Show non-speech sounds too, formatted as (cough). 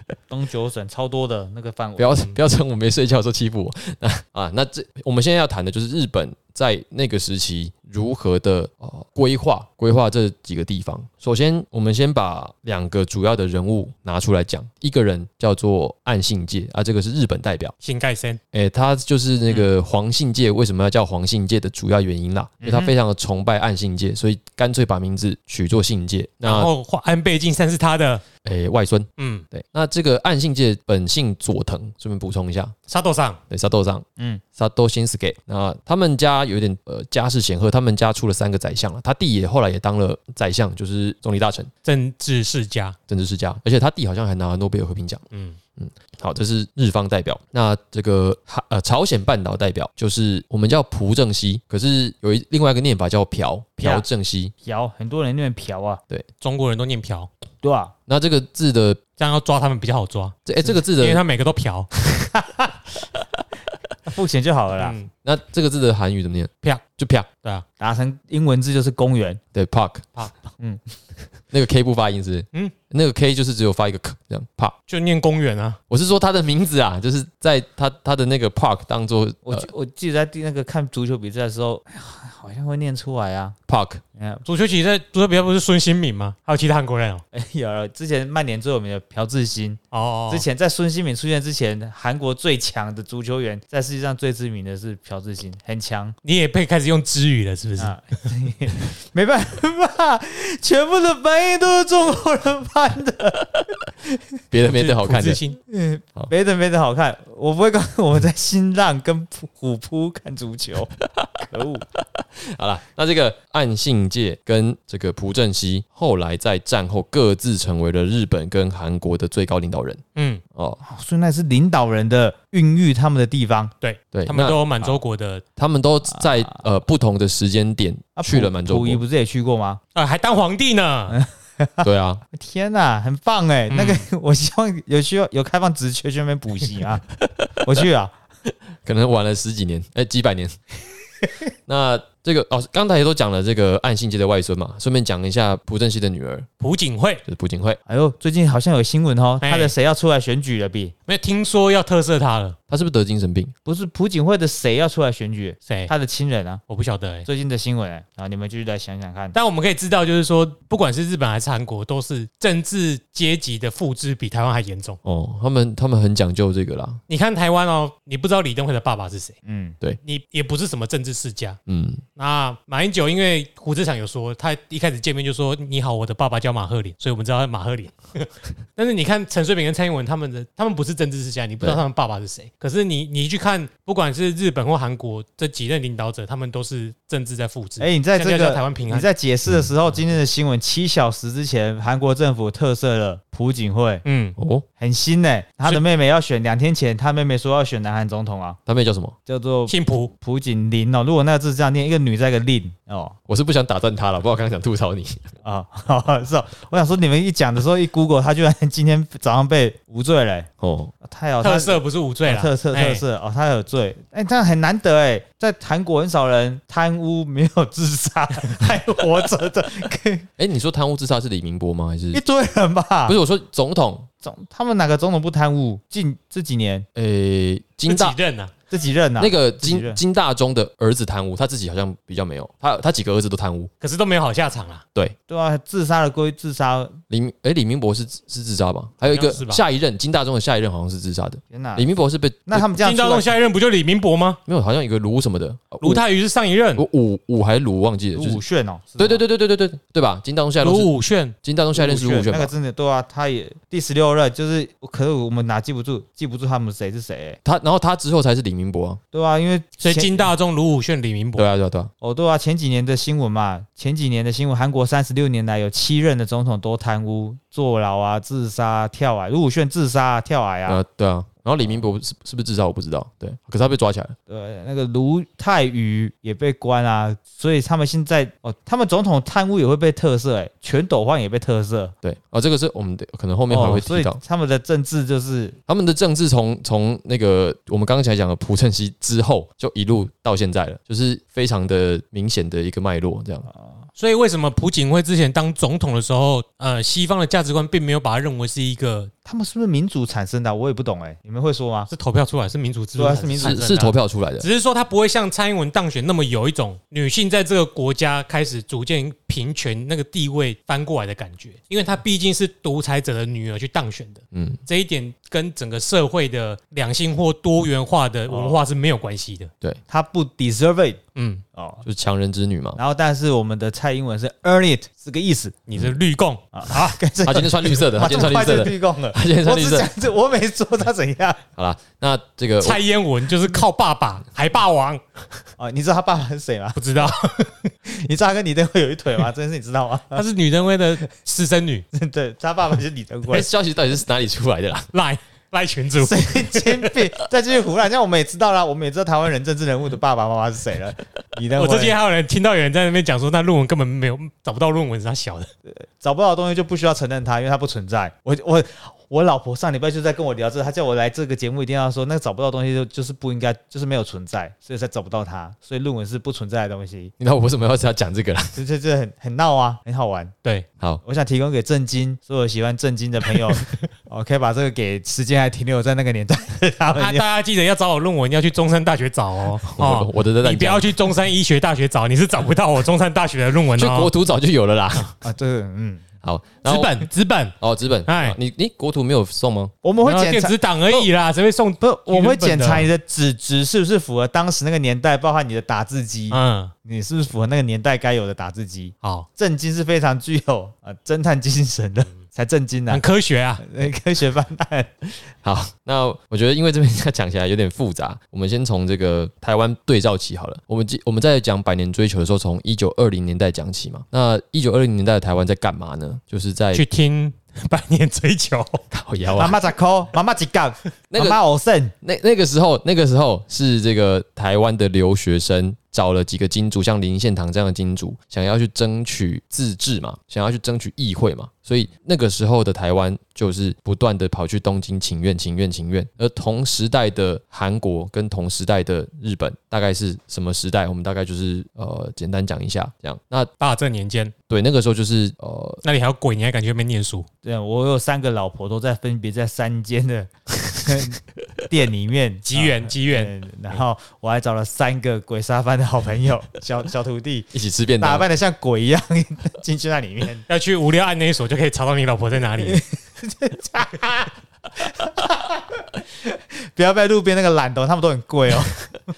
东九省超多的那个范围。不要不要趁我没睡觉的时候欺负我。 (laughs) 那啊，那这我们现在要谈的就是日本在那个时期如何的呃规划规划这几个地方。首先，我们先把两个主要的人物拿出来讲，一个人叫做岸信介啊，这个是日本代表。新盖森诶、他就是那个嗯黄信介，为什么要叫黄信介的主要原因啦？因为他非常的崇拜岸信介，所以干脆把名字取作信介。然那后华安倍晋三是他的，诶、外孙，嗯，对，那这个岸信介本姓佐藤，顺便补充一下，沙斗上对，沙豆上，嗯嗯，沙豆新 s k 那他们家有点呃家世显赫，他们家出了三个宰相了，他弟也后来也当了宰相，就是总理大臣、政治世家，政治世家，而且他弟好像还拿了诺贝尔和平奖。嗯，好，这是日方代表。那这个哈呃朝鲜半岛代表就是我们叫朴正熙，可是有一另外一个念法叫朴朴正熙。嫖，很多人那边嫖啊，中国人都念嫖，(laughs) 对吧、那这个字的这样要抓他们比较好抓，这哎、这个字因为的他每个都嫖。付钱就好了啦。嗯，那这个字的韩语怎么念？朴就朴对啊，打成英文字就是公园，对 park park，嗯 (laughs) 嗯，那个 K 不发音是不是？嗯嗯，那个 K 就是只有发一个 k 这样 park。就念公园啊，我是说他的名字啊，就是在他他的那个 park 当做我呃记我记得在第那个看足球比赛的时候，哎呀好像会念出来啊。 park 嗯，足球比赛，足球比赛不是孙兴敏吗？还有其他韩国人哦。哎 (laughs) 有了之前曼联最有名的朴智星，哦，之前在孙兴慜出现之前，韩国最强的足球员，在世界上最知名的是朴智星，很强你也被开始用知语了，是不是？啊。 (laughs) 没办法，全部的翻译都是中国人翻的，别的没得好看朴的智。星没得没得好看。我不会告诉我在新浪跟虎扑看足 (laughs) 球，可恶。好了，那这个岸信介跟这个朴正熙后来在战后各自成为了日本跟韩国的最高领导人嗯，哦。哦所以那是领导人的孕育他们的地方对，对，他们那都有满洲国的，他们都在呃不同的时间点啊。去了溥满洲溥仪国。不是也去过吗？呃，还当皇帝呢。对啊，天呐，很棒哎！嗯那个，我希望有需要有开放职缺去那边补习啊， (laughs) 我去啊。可能晚了十几年，哎、几百 (laughs) 年。那这个哦，刚才也都讲了这个岸信介的外孙嘛，顺便讲一下朴正熙的女儿朴槿惠就是朴槿惠，哎呦，最近好像有新闻哦，哎他的谁要出来选举了？比没有听说要特赦他了，她是不是得精神病？不是朴槿惠的谁要出来选举？谁？他的亲人啊，我不晓得哎。最近的新闻哎啊，你们继续来想想看。但我们可以知道，就是说，不管是日本还是韩国，都是政治阶级的复制比台湾还严重。哦，他们他们很讲究这个啦，你看台湾哦，你不知道李登辉的爸爸是谁，嗯，你也不是什么政治世家，嗯，那马英九因为胡志强有说，他一开始见面就说：“你好，我的爸爸叫马赫林。”所以我们知道他是马赫林。 (laughs) 但是你看陈水扁跟蔡英文他们的，他们不是政治世家，你不知道对他们爸爸是谁。可是你你去看，不管是日本或韩国这几任领导者，他们都是政治在复制。哎、你在像这叫台个湾平你安，在解释的时候，嗯今天的新闻七小时之前，韩国政府特赦了朴槿惠，嗯，哦，很新呢、他的妹妹要选，两天前他妹妹说要选南韩总统啊，他妹叫什么？叫做姓朴，朴槿令哦。如果那个字这样念，一个女在一个令哦我是不想打断他了，不过我刚刚想吐槽你。啊、是哦。 (laughs) 我想说你们一讲的时候一 Google，他居然今天早上被无罪嘞、哦，太好，特他色不是无罪了，特色特哎色哦，他有罪，哎、这样很难得哎，在韩国很少人贪污没有自杀 (laughs) 还活着的，哎、你说贪污自杀是李明博吗？还是一堆人吧？不是？我说总统，总他们哪个总统不贪污？近这几年呃、这金几大任啊，这几任啊，那个自己金认金大中的儿子贪污，他自己好像比较没有，他他几个儿子都贪污。可是都没有好下场啊。对，对啊，自杀的归自杀，李明哎、李明博是是自杀吧？还有一好个像是吧下一任金大中的下一任好像是自杀的。天哪李！明博是被啊那他们这样金出大中来，下一任不就李明博吗？没有，好像有个卢什么的，呃卢泰愚是上一任，我武武还是卢忘记了，就是武炫哦，是吗对对，对对对对对对吧？金大中啊下一任是卢武铉，金大中下一任是吴武那个吧？真的对啊，他也第十六任，就是可是我们哪记不住，记不住他们谁是谁、哎他然后他之后才是李明博啊，对啊，因为所以前金大中、卢武铉、李明博对。啊对啊对啊，哦，对啊，前几年的新闻嘛，前几年的新闻，韩国三十六年来有七任的总统都贪污、坐牢啊、自杀啊、跳崖，卢武铉自杀、啊、跳崖啊，呃对啊，然后李明博是是不是自杀我不知道，对，可是他被抓起来了，呃，那个卢泰愚也被关啊，所以他们现在哦，他们总统贪污也会被特赦、哎，全斗焕也被特赦，对啊，这个是我们的可能后面还会哦所提以到，他们的政治就是他们的政治从从那个我们刚才讲的朴正熙之后，就一路到现在了，就是非常的明显的一个脉络，这样所以为什么朴槿惠之前当总统的时候，呃，西方的价值观并没有把他认为是一个他们是不是民主产生的啊、我也不懂哎、你们会说吗？是投票出来是民主制度对啊产生是民主的是是投票出来的。只是说他不会像蔡英文当选那么有一种女性在这个国家开始逐渐平权那个地位翻过来的感觉，因为她毕竟是独裁者的女儿去当选的，嗯，这一点跟整个社会的两性或多元化的文化是没有关系的。他不 deserve it 嗯，哦。就是强人之女嘛。然后，但是我们的蔡英文是 earn it 是个意思你是绿共，啊啊，跟这她嗯今天穿绿色的，她今天穿绿色的，绿共了。她今天我穿绿只色的讲。这，我没说他怎样好啦，那这个蔡英文就是靠爸爸海霸王，哦。你知道他爸爸是谁吗？不知道你知道他跟李登辉有一腿吗？这件事你知道吗？ (laughs) 她是女登辉的私生女，对，他爸爸就是李登 (laughs) 我哎辉，消息到底是哪里出来的啦？ (laughs) (laughs) 赖赖群主。 (laughs) 神经病！再继续胡乱，这样我们也知道啦，我们也知道台湾人政治人物的爸爸妈妈是谁 (laughs) 了。李登我之辉前还有人听到有人在那边讲说，那论文根本没有找不到论文是他小的，找不到的东西就不需要承认他，因为他不存在。我我我老婆上礼拜就在跟我聊这，她叫我来这个节目一定要说，那个找不到的东西就就是不应该，就是没有存在，所以才找不到它。所以论文是不存在的东西，你知道我为什么要要讲这个啦？ (laughs) 这这这很很闹啊，很好玩。对，好，我想提供给震惊所有喜欢震惊的 (laughs) 朋友，哦，可以把这个给时间还停留在那个年代的他啊，们大。家记得要找我论文，要去中山大学找哦。我哦，我的在你不要去中山医学大学找，你是找不到我中山大学的论文去国哦。图早就有了啦。啊，这个嗯，好，然纸后本，纸本，哦，纸本，哎你你国图没有送吗？我们会然后检电查子档而已啦，谁会送？不，我们原会本的检查你的纸质是不是符合当时那个年代，包含你的打字机，嗯，你是不是符合那个年代该有的打字机？好，震惊是非常具有呃侦探精神的，才震惊呢、很啊。科学啊。呃科学办案，哎好，那我觉得因为这边讲起来有点复杂， (laughs) 我们先从这个台湾对照起好了。我们记我们在讲百年追求的时候，从一九二零年代讲起嘛。那一九二零年代的台湾在干嘛呢？就是哎在去听《百年追求》， (laughs) 烤窑妈啊，妈咋扣，妈妈几 (laughs) 杠，那妈个妈偶胜，那那个时候，那个时候是这个台湾的留学生找了几个金主，像林献堂这样的金主，想要去争取自治嘛，想要去争取议会嘛，所以那个时候的台湾就是不断的跑去东京请愿、请愿、请愿。而同时代的韩国跟同时代的日本，大概是什么时代？我们大概就是呃，简单讲一下这样。那大正年间，对那个时候就是呃，那里还有鬼，你还敢去那边念书？对我有三个老婆都在分别在三间 (laughs) 的店里面吉远，啊吉远，嗯然后我还找了三个鬼杀番的好朋友， (laughs) 小小徒 (laughs) 弟，一起吃便打当。扮的像鬼一样 (laughs) 进去那里面， (laughs) 要去无聊案内所就可以查到你老婆在哪里。不要被路边那个懒惰，他们都很贵哦。